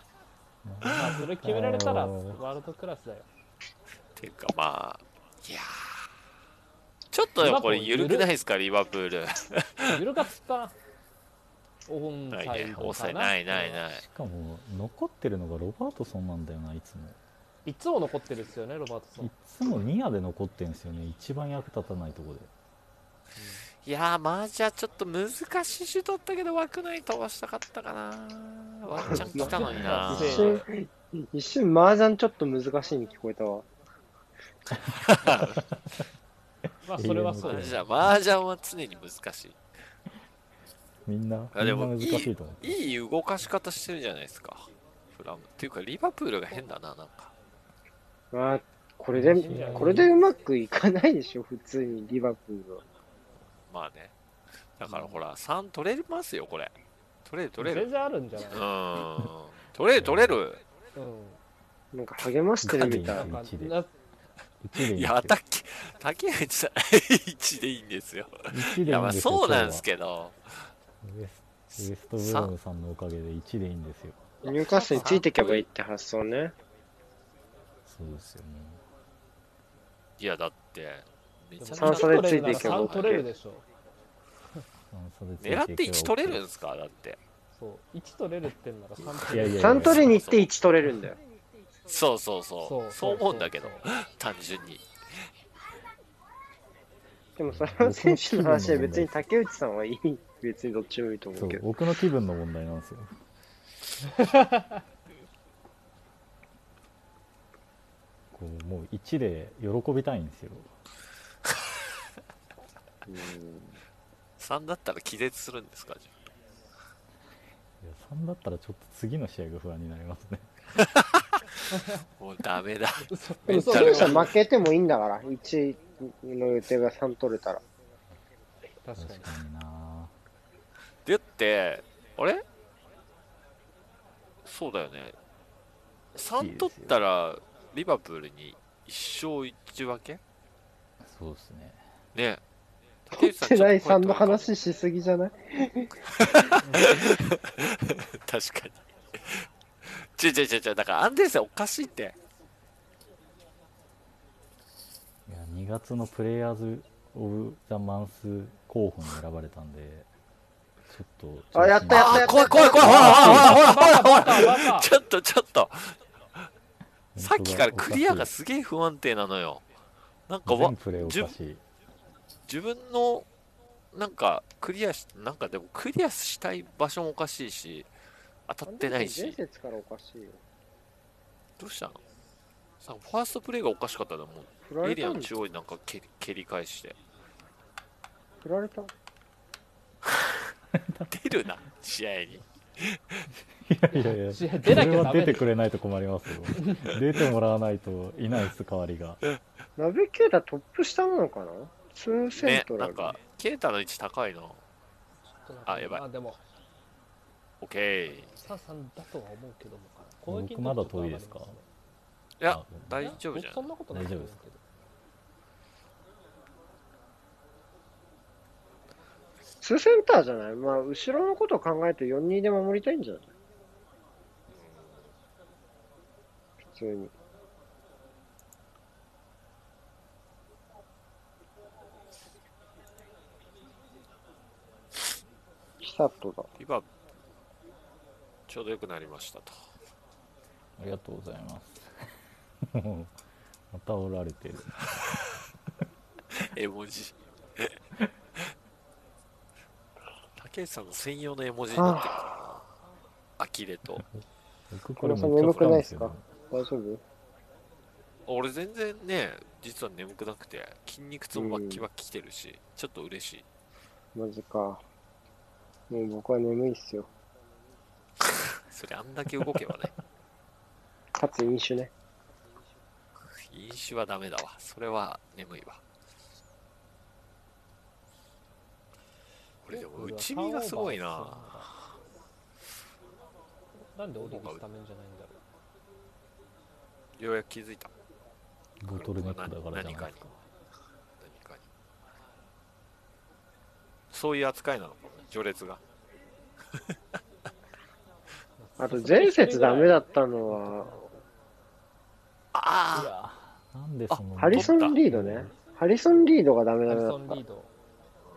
まあそれ決められたらあーワールドクラスだよーっていうかまあ、いやーちょっとでもこれ緩くないですか、リバプー ル。緩かったオンサなイいドかねな。抑えないないない。しかも残ってるのがロバートソンなんだよないつもいつも残ってるっすよねロバートソいンつもニアで残ってんですよね一番役立たないとこでいやー、マジャちょっと難しいシュートだったけど、枠内飛ばしたかったかな。ワンチャン来たのにな。一瞬、一瞬、麻雀ちょっと難しいに聞こえたわ。まあそれはそうマでーすジャンマージャンは常に難しい。みんなあみでんなも難いしいいと思っていい動かし方してるじゃないですか。フラム。っていうか、リバプールが変だな、なんか。まあ、これで、これでうまくいかないでしょ、普通に、リバプールは。まあね。だからほら、3取れますよ、これ。取れる、取れる。全然あるんじゃないうーん。取れる、取れる。うなんか励ましてるみたいガ。んなん一でかな一でいいんいですや、よアタッキ、竹内さん、1でいいんですよ。一でいいんですよいや、まあそうなんですけけど、ウエスウエストブロムさんのおかげで1でいいんですよ。入荷数についていけばいいって発想ね。そうですよね。いや、だって、めちゃめちゃ三差でついていけば3 OK 取れるでしょ狙って1取れるんんですかだって。そう1取れるってんなら3い取やれいるやいや3取りに行って1取れるんだよ。そうそうそう。そう思うんだけど、単純に。でも、それは選手の話は別に竹内さんはいい。別にどっちもいいと思そううけ、ど。僕の気分の問題なん ですよ。こうもう1で喜びたいんですよ。 3だったら気絶するんですかじゃあいや3だったらちょっと次の試合が不安になりますね。もうダメだ。嘘めっちそう、ゃあそるうしたら負けてもいいんだから、1の予定が3取れたら。確確かにかにな。でって、あれそうだよね。3取ったら、リバプールに1勝1分けそうですね。ね。竹取内さっんちてない3のょっと声遠いかも話しすぎじゃない確かに。ちょちょちょちょ、だからアンデルセンおかしいって。いや2月のプレイヤーズ・オブ・ザ・マンス候補に選ばれたんで、ちょっと。あやったやったあ、怖い怖い怖い、ほらほらほらほらほらほら。ちょっとちょっと、さっきからクリアがすげえ不安定なのよ。なんかわ全、プレーおかしい。自分の、なんかクリアし、なんかでもクリアしたい場所もおかしいし、当たってない前し、節からおかしいよ。どうしたのなんかファーストプレイがおかしかったな、も振らう。エれリたアんのだ中央になんか蹴り蹴り返 して。振られた出るな、試合に。いやいや、試合出なきゃ それダはメ出てくれないと困ります よ。出てもらわないといないです、代わりが。鍋ケータトップ下なのかな2センね、トなラんル。か、ケータの位置高いな。あやばいあでもオッケー。い3-3だとは思うけどもかな僕まだ遠いですかやあ、大丈夫じゃん僕そ。んなことないと思うけどい2センターじゃないまあ、後ろのことを考えると4-2で守りたいんじゃない普通に。キサトだ。リバーちょうど良くなりました と。ありがとうございます。 もうまたおられてる。絵文字。 竹内さんの専用の絵文字になってるあから、呆れと。僕ここれれめさんっちゃ眠使くうんないでですすよ、か大丈夫俺全然ね、実は眠くなくて、筋肉痛もバッキバッキきてるし、ちょっと嬉しい。マジか。もう僕は眠いっすよ。それあんだけ動けばね、かつ飲酒ね。飲酒はダメだわ。それは眠いわ。俺でも内身がすごいな。なんでオリックスタメンじゃないんだろようやく気づいた。ボトルネックだからじゃないですか。何かにそういう扱いなのかもね序列がうあと前節ダメだったのは、いああやーなんでそのハリソン・リードね。ハリソン・リードがダメハダリメだソン・っリたー。ドハ